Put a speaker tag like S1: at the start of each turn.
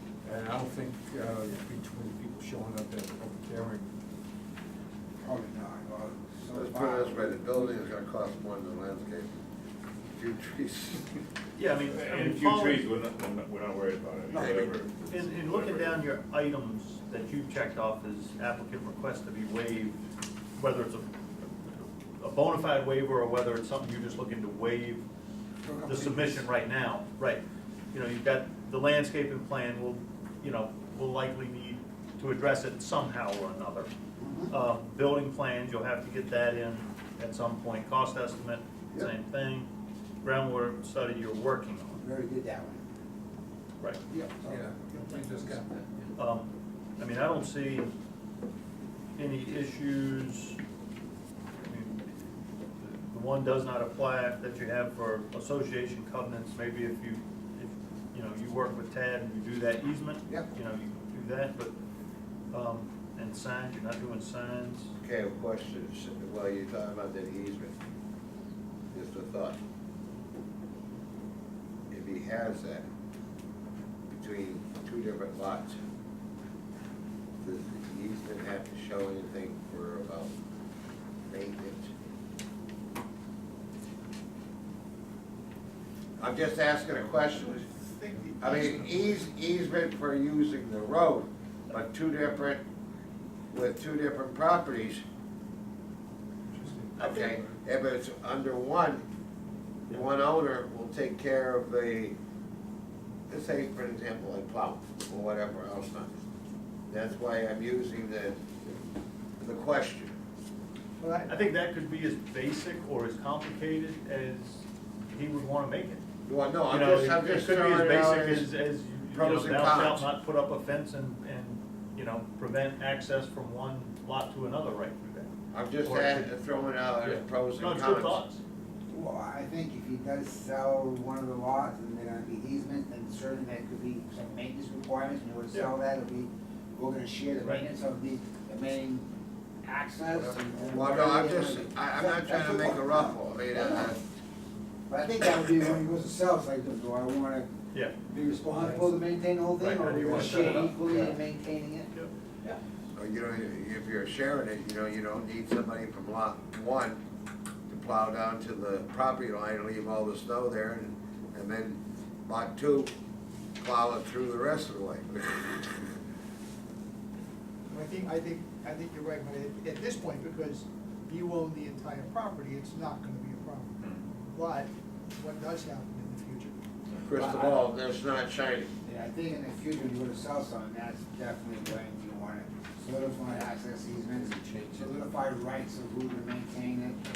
S1: and I don't think uh, between people showing up at the public hearing,
S2: Probably not, well, so
S3: Let's put
S2: far.
S3: it this way, the building is gonna cost more than landscaping. Few trees.
S4: Yeah, I mean, I mean,
S5: And a few trees,
S4: following,
S5: we're not, we're not- we're not worried about it,
S2: No.
S5: whatever.
S4: in, in looking
S5: whatever.
S4: down your items that you checked off as applicant request to be waived, whether it's a, a bona fide waiver or whether it's something you're just looking to waive the submission right now, right. You know, you've got the landscaping plan will, you know, will likely need to address it somehow or another.
S2: Mm-hmm.
S4: Uh, building plans, you'll have to get that in at some point, cost estimate, same thing. Groundwater study you're working on,
S2: Very good, that one.
S4: right.
S2: Yep. so-
S3: we just got that.
S4: Um, I mean, I don't see any issues. I mean, the- The one does not apply that you have for association covenants, maybe if you, if, you know, you work with Tad and you do that easement.
S2: Yep.
S4: You know, you do that, but, um, and signs, you're not doing signs.
S3: Okay, a question, well, you're talking about that easement, just a thought. If he has that between two different lots, does the easement have to show anything for about maintenance? I'm just asking a question, I mean, eas- easement for using the road, but two different, with two different properties, Okay, if it's under one, one owner will take care of the, let's say, for example, like plow or whatever else not. That's why I'm using the, the question.
S2: Well,
S4: I
S2: I-
S4: think that could be as basic or as complicated as he would wanna make it.
S3: Well, no,
S4: You
S3: I'm
S4: know,
S3: just, I'm
S4: it- it
S3: just
S4: could be
S3: throwing
S4: as
S3: it out
S4: basic
S3: as,
S4: As, as, you know,
S3: pros and
S4: thou shalt
S3: cons.
S4: not put up a fence and, and, you know, prevent access from one lot to another right through that.
S3: I'm just
S4: or-
S3: add- throwing out
S4: Yeah.
S3: as Uh, pros
S4: No,
S3: and
S4: it's good
S3: cons.
S4: thoughts.
S2: Well, I think if he does sell one of the lots and they're gonna be easement, then certainly that could be some maintenance requirements, and he would sell that, it'll be, we're gonna share the
S4: Right.
S2: maintenance of the, the main access and. and
S3: Well, no, I'm
S2: whatever it
S3: just,
S2: is.
S3: I, I'm not trying to make a ruffle, I mean, uh,
S2: But I think that would be when he goes to sell, it's like, do I wanna
S4: Yeah.
S2: be responsible to maintain the whole thing,
S4: Right,
S2: or
S4: how do
S2: we
S4: you
S2: gonna
S4: wanna set it
S2: share
S4: up?
S2: equally
S3: Yeah.
S2: in maintaining it? Yeah.
S3: or uh, you know, if you're sharing it, you know, you don't need somebody from lot one to plow down to the property line and leave all the snow there, and, and then lot two plow it through the rest of the way.
S6: I think, I think, I think you're right, but at, at this point, because you own the entire property, it's not gonna be a problem. But what does happen in the future?
S3: First of all, that's not shiny.
S2: Yeah, I think in the future, when you go to sell something, that's definitely when you want to solidify access easements, solidify rights of who to maintain